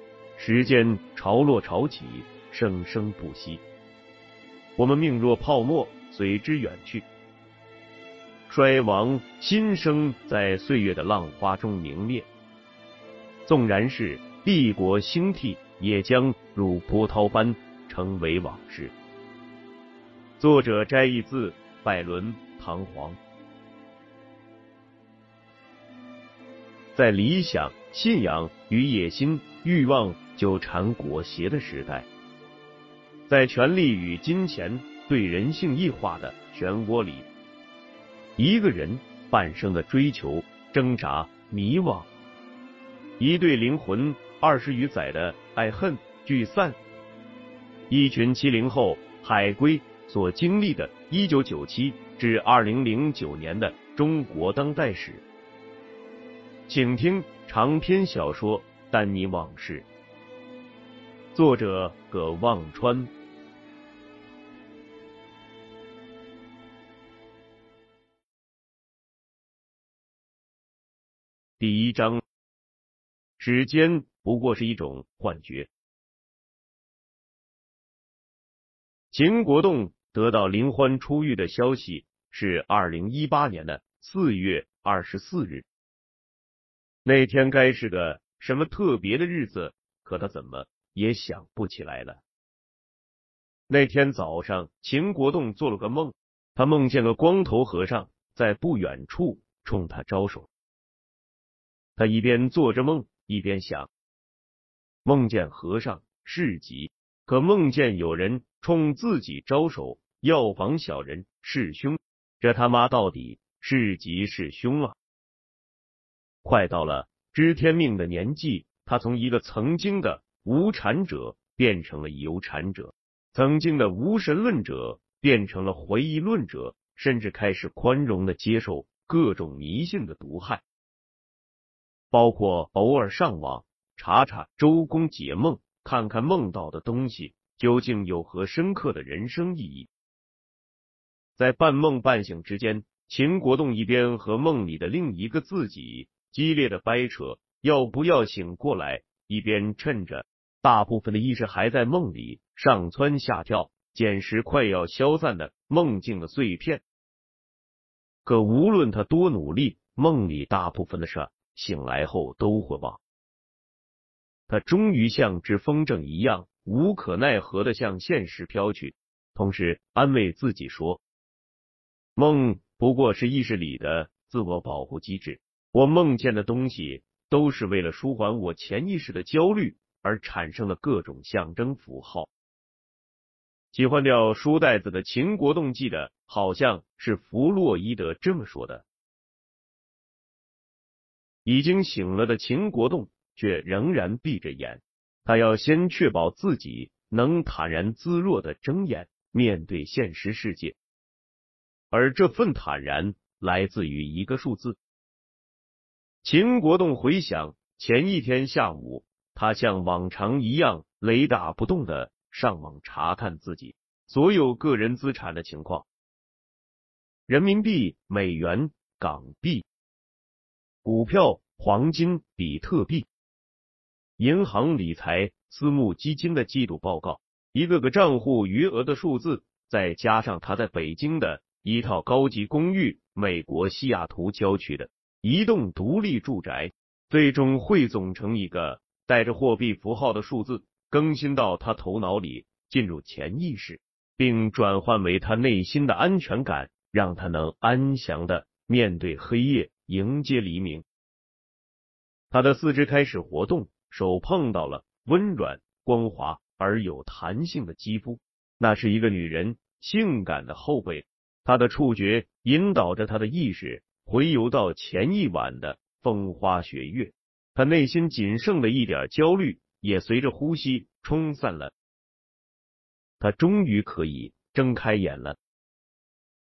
时间潮落潮起，生生不息。我们命若泡沫，随之远去。衰亡新生，在岁月的浪花中明灭。纵然是帝国兴替，也将如波涛般成为往事。作者摘译自拜伦《唐璜》。在理想、信仰与野心、欲望纠缠裹挟的时代，在权力与金钱对人性异化的漩涡里。一个人半生的追求、挣扎、迷惘，一对灵魂二十余载的爱恨聚散，一群七零后海归所经历的一九九七至二零零九年的中国当代史，请听长篇小说《丹尼往事》，作者葛望川。第一章，时间不过是一种幻觉。秦国栋得到林欢出狱的消息是二零一八年的四月二十四日。那天该是个什么特别的日子，可他怎么也想不起来了。那天早上，秦国栋做了个梦，他梦见个光头和尚在不远处冲他招手。他一边做着梦，一边想：梦见和尚是吉，可梦见有人冲自己招手，要防小人是凶，这他妈到底是吉是凶啊？快到了知天命的年纪，他从一个曾经的无产者变成了有产者，曾经的无神论者变成了回忆论者，甚至开始宽容的接受各种迷信的毒害。包括偶尔上网查查周公解梦，看看梦到的东西究竟有何深刻的人生意义。在半梦半醒之间，秦国栋一边和梦里的另一个自己激烈的掰扯要不要醒过来，一边趁着大部分的意识还在梦里上蹿下跳，捡拾快要消散的梦境的碎片。可无论他多努力，梦里大部分的事。醒来后都会忘。他终于像只风筝一样无可奈何的向现实飘去，同时安慰自己说：“梦不过是意识里的自我保护机制，我梦见的东西都是为了舒缓我潜意识的焦虑而产生的各种象征符号。”喜欢掉书袋子的秦国栋记得，好像是弗洛伊德这么说的。已经醒了的秦国栋却仍然闭着眼，他要先确保自己能坦然自若的睁眼面对现实世界，而这份坦然来自于一个数字。秦国栋回想前一天下午，他像往常一样雷打不动的上网查看自己所有个人资产的情况，人民币、美元、港币。股票、黄金、比特币、银行理财、私募基金的季度报告，一个个账户余额的数字，再加上他在北京的一套高级公寓，美国西雅图郊区的一栋独立住宅，最终汇总成一个带着货币符号的数字，更新到他头脑里，进入潜意识，并转换为他内心的安全感，让他能安详的面对黑夜。迎接黎明，他的四肢开始活动，手碰到了温软、光滑而有弹性的肌肤，那是一个女人性感的后背。他的触觉引导着他的意识回游到前一晚的风花雪月，他内心仅剩的一点焦虑也随着呼吸冲散了。他终于可以睁开眼了。